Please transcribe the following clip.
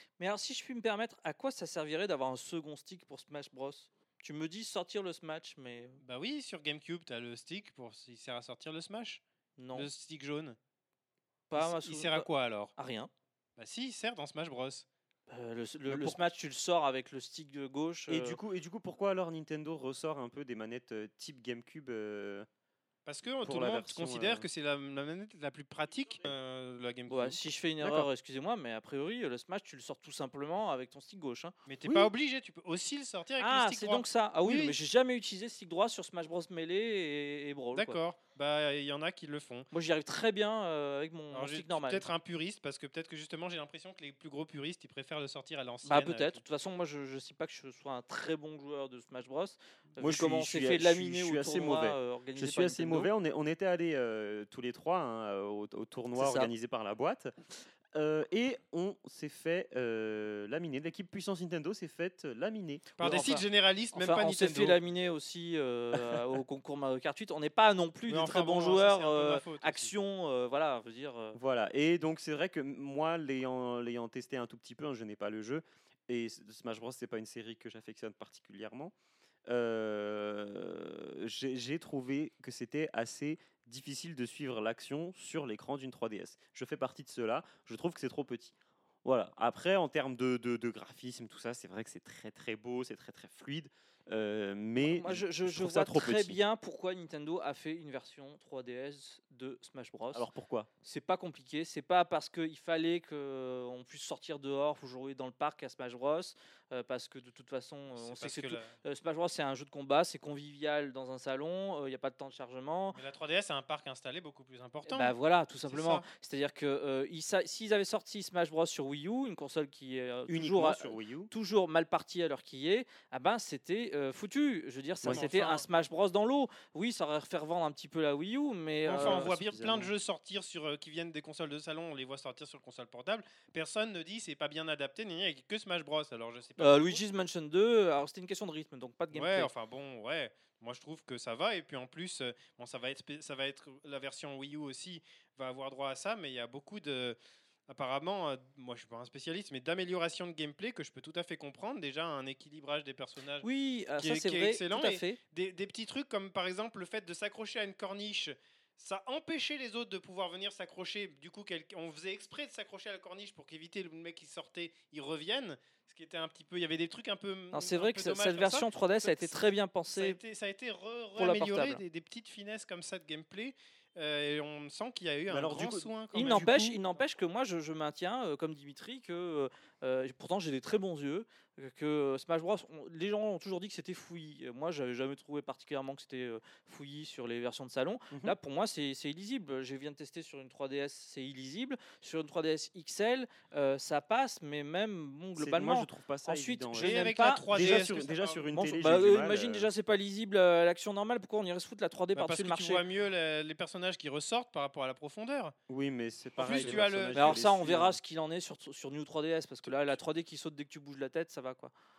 Mais alors, si je puis me permettre, à quoi ça servirait d'avoir un second stick pour Smash Bros Tu me dis sortir le Smash, mais Bah oui, sur GameCube, t'as le stick pour il sert à sortir le Smash, non. le stick jaune. pas il, ma s- il sou- sert à pas- quoi alors À rien. Bah si, il sert dans Smash Bros. Euh, le le- Mais le pour- Smash, tu le sors avec le stick de gauche. Et euh, du coup, et du coup, pourquoi alors Nintendo ressort un peu des manettes euh, type GameCube euh, Parce que tout Pour le la monde version, considère euh, que c'est la, la manette la plus pratique euh, de la GameCube. Ouais, si je fais une D'accord. erreur, excusez-moi, mais a priori, le Smash, tu le sors tout simplement avec ton stick gauche. hein. Mais t'es Oui. pas obligé, tu peux aussi le sortir avec Ah, le stick c'est droit. donc ça. Ah oui, Oui. mais j'ai jamais utilisé stick droit sur Smash Bros Melee et, et Brawl. quoi. D'accord. Bah, il y en a qui le font. Moi, j'y arrive très bien euh, avec mon, Alors, mon j'ai- stick normal. Peut-être un puriste, parce que peut-être que justement, j'ai l'impression que les plus gros puristes, ils préfèrent le sortir à l'ancienne. Bah avec peut-être. De le- toute façon, moi, je ne sais pas que je sois un très bon joueur de Smash Bros. Euh, vu Moi, je suis- comment on je s'est suis- fait je suis- laminer je au suis assez tournoi, mauvais. euh, organisé Je par suis assez Nintendo. mauvais. On, est, on était allés euh, tous les trois hein, au, au tournoi C'est ça. organisé par la boîte. Euh, et on s'est fait euh, laminer. L'équipe Puissance Nintendo s'est faite laminer. euh, Par Ouais, des enfin- sites généralistes, même Enfin, pas on s'est fait Nintendo. laminer aussi euh, au concours Mario Kart 8. On n'est pas non plus Mais des enfin, très bons bon, ça, c'est un joueurs. peu ma euh, faute aussi. action, euh, voilà, je veux dire. euh, Voilà. Et donc, c'est vrai que moi, l'ayant l'ayant testé un tout petit peu, hein, je n'ai pas le jeu. Et S- Smash Bros, c'est pas une série que j'affectionne particulièrement. Euh, J'ai j'ai trouvé que c'était assez difficile de suivre l'action sur l'écran d'une 3DS. Je fais partie de ceux-là. Je trouve que c'est trop petit. Voilà. Après, en termes de, de- de graphisme, tout ça, c'est vrai que c'est très très beau, c'est très très fluide. Euh, mais Moi, je, je, je trouve vois ça trop très petit. bien pourquoi Nintendo a fait une version 3DS de Smash Bros. Alors pourquoi c'est pas compliqué. C'est pas parce qu'il fallait qu'on puisse sortir dehors pour jouer dans le parc à Smash Bros. euh, parce que de toute façon, euh, on C'est parce sait que c'est que tout- la... euh, Smash Bros. c'est un jeu de combat, c'est convivial dans un salon, il n'y a pas de temps de chargement. mais la 3DS a un parc installé beaucoup plus important. Bah voilà, tout simplement. ça. C'est-à-dire que euh, ils sa- s'ils avaient sorti Smash Bros sur Wii U, une console qui est euh, toujours, Uniquement à- sur Wii U. toujours mal partie à l'heure qu'il y est, ah ben c'était euh, foutu. Je veux dire, ça Ouais, mais c'était enfin- un Smash Bros dans l'eau. Oui, ça aurait fait vendre un petit peu la Wii U, mais Enfin, on euh, voit bien plein de suffisamment. jeux sortir sur, euh, qui viennent des consoles de salon, on les voit sortir sur console portable. Personne ne dit c'est pas bien adapté, ni rien, que Smash Bros. Alors je sais pas. Euh, du coup. Luigi's Mansion 2, alors c'était une question de rythme, donc pas de gameplay. Ouais, enfin bon, ouais. Moi je trouve que ça va et puis en plus, euh, bon ça va être, spé- ça va être la version Wii U aussi va avoir droit à ça, mais il y a beaucoup de, apparemment, euh, moi je suis pas un spécialiste, mais d'amélioration de gameplay que je peux tout à fait comprendre. Déjà un équilibrage des personnages, oui, ah, qui ça est- c'est qui est vrai, excellent tout à et- fait. des, des petits trucs comme par exemple le fait de s'accrocher à une corniche. Ça empêchait les autres de pouvoir venir s'accrocher. Du coup, quel- on faisait exprès de s'accrocher à la corniche pour qu'éviter le mec qui sortait, il revienne. Ce qui était un petit peu. Il y avait des trucs un peu. Non, c'est un vrai peu que ça- dommages cette comme ça. version 3DS a été Ça- très bien Ça a pensée. été, ça a été re- pour la réamélioré, portable. des, des petites finesses comme ça de gameplay. euh, et on sent qu'il y a eu un alors, grand du coup, soin. quand Il même. n'empêche, il n'empêche que moi je, je maintiens, euh, comme Dimitri, que euh, euh, pourtant j'ai des très bons yeux, euh, que Smash Bros, on- les gens ont toujours dit que c'était fouillis. Euh, Moi, j'avais jamais trouvé particulièrement que c'était euh, fouillis sur les versions de salon. Mhm. Là, pour moi, c'est c'est illisible. Je viens de tester sur une 3DS, c'est illisible. Sur une 3DS XL, euh, ça passe, mais même bon, C'est- globalement. moi, je trouve pas ça Ensuite, évident, je ouais. Et n'aime avec pas- la 3D, déjà est-ce sur, que ça déjà va- sur une Bon, télé, bah, j'ai du euh, mal, imagine euh, déjà c'est pas lisible euh, l'action normale, pourquoi on irait se foutre la 3D Bah, parce que par-dessus le marché tu vois mieux le- les personnages qui ressortent par rapport à la profondeur. Oui, mais c'est En pareil. plus, les tu as le- personnages, Mais alors je ça, les on verra suis, ce qu'il en est sur, sur New 3DS, parce que là, la 3D qui saute dès que tu bouges la tête, ça va quoi.